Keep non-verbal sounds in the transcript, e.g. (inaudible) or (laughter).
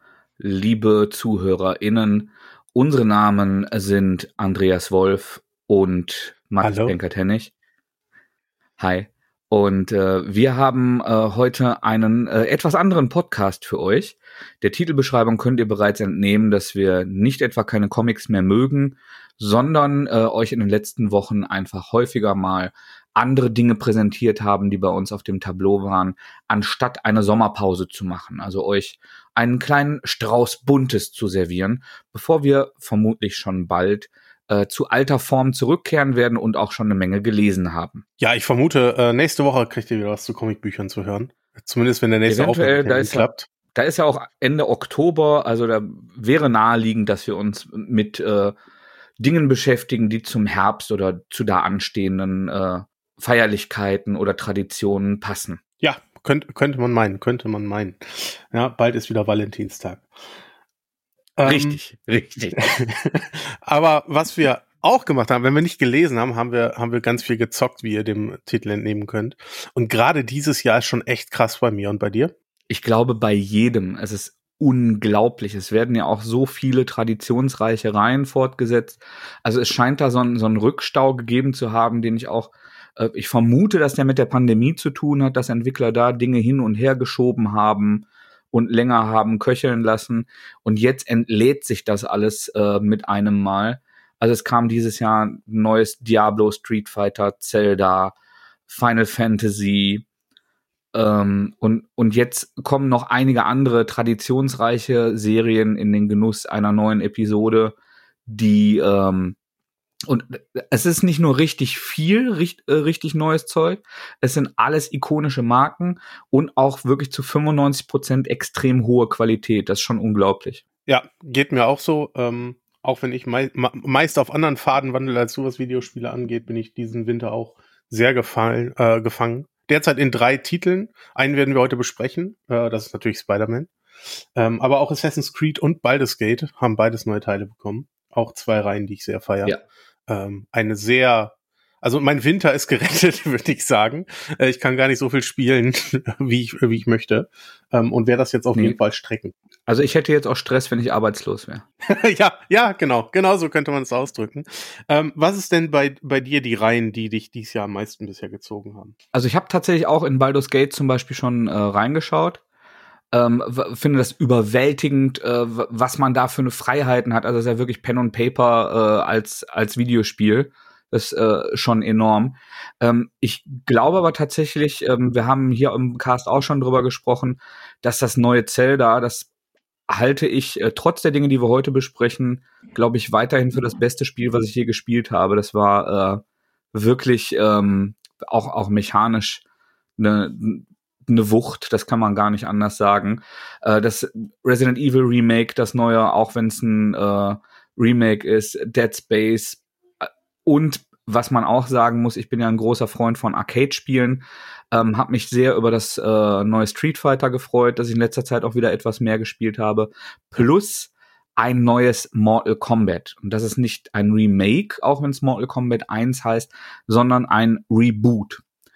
liebe ZuhörerInnen. Unsere Namen sind Andreas Wolf und Max Benkertennig. Hi. Und äh, wir haben äh, heute einen äh, etwas anderen Podcast für euch. Der Titelbeschreibung könnt ihr bereits entnehmen, dass wir nicht etwa keine Comics mehr mögen, sondern äh, euch in den letzten Wochen einfach häufiger mal andere Dinge präsentiert haben, die bei uns auf dem Tableau waren, anstatt eine Sommerpause zu machen. Also euch einen kleinen Strauß Buntes zu servieren, bevor wir vermutlich schon bald äh, zu alter Form zurückkehren werden und auch schon eine Menge gelesen haben. Ja, ich vermute, äh, nächste Woche kriegt ihr wieder was zu Comicbüchern zu hören. Zumindest wenn der nächste Eventuell, ist klappt. Da ist ja auch Ende Oktober, also da wäre naheliegend, dass wir uns mit äh, Dingen beschäftigen, die zum Herbst oder zu da anstehenden äh, Feierlichkeiten oder Traditionen passen. Ja, könnte, könnte man meinen, könnte man meinen. Ja, bald ist wieder Valentinstag. Richtig, ähm, richtig. (laughs) aber was wir auch gemacht haben, wenn wir nicht gelesen haben, haben wir, haben wir ganz viel gezockt, wie ihr dem Titel entnehmen könnt. Und gerade dieses Jahr ist schon echt krass bei mir und bei dir. Ich glaube, bei jedem. Es ist unglaublich. Es werden ja auch so viele traditionsreiche Reihen fortgesetzt. Also es scheint da so, ein, so einen Rückstau gegeben zu haben, den ich auch ich vermute, dass der mit der Pandemie zu tun hat, dass Entwickler da Dinge hin und her geschoben haben und länger haben köcheln lassen. Und jetzt entlädt sich das alles äh, mit einem Mal. Also es kam dieses Jahr ein neues Diablo, Street Fighter, Zelda, Final Fantasy. Ähm, und, und jetzt kommen noch einige andere traditionsreiche Serien in den Genuss einer neuen Episode, die ähm, und es ist nicht nur richtig viel, richtig, äh, richtig neues Zeug, es sind alles ikonische Marken und auch wirklich zu 95 Prozent extrem hohe Qualität. Das ist schon unglaublich. Ja, geht mir auch so. Ähm, auch wenn ich mei meist auf anderen Faden wandle, als sowas Videospiele angeht, bin ich diesen Winter auch sehr gefallen, äh, gefangen. Derzeit in drei Titeln. Einen werden wir heute besprechen. Äh, das ist natürlich Spider-Man. Ähm, aber auch Assassin's Creed und Baldur's Gate haben beides neue Teile bekommen. Auch zwei Reihen, die ich sehr feiere. Ja ähm, eine sehr also mein Winter ist (laughs) gerettet, würde ich sagen. Äh, ich kann gar nicht so viel spielen, (laughs) wie ich, wie ich möchte. Ähm, und werde das jetzt auf nee. jeden Fall strecken. Also ich hätte jetzt auch Stress, wenn ich arbeitslos wäre. (laughs) ja, ja, genau. Genau so könnte man es ausdrücken. Ähm, was ist denn bei, bei dir die Reihen, die dich dieses Jahr am meisten bisher gezogen haben? Also ich habe tatsächlich auch in Baldur's Gate zum Beispiel schon äh, reingeschaut. Ähm, finde das überwältigend, äh, was man da für eine Freiheiten hat. Also es ist ja wirklich Pen und Paper äh, als, als Videospiel. Das ist äh, schon enorm. Ähm, ich glaube aber tatsächlich, ähm, wir haben hier im Cast auch schon drüber gesprochen, dass das neue Zelda, das halte ich äh, trotz der Dinge, die wir heute besprechen, glaube ich, weiterhin für das beste Spiel, was ich je gespielt habe. Das war äh, wirklich ähm, auch, auch mechanisch eine eine Wucht, das kann man gar nicht anders sagen. Äh, das Resident Evil Remake, das neue, auch wenn es ein äh, Remake ist, Dead Space äh, und was man auch sagen muss, ich bin ja ein großer Freund von Arcade-Spielen, ähm, habe mich sehr über das äh, neue Street Fighter gefreut, dass ich in letzter Zeit auch wieder etwas mehr gespielt habe. Plus ein neues Mortal Kombat. Und das ist nicht ein Remake, auch wenn es Mortal Kombat 1 heißt, sondern ein Reboot.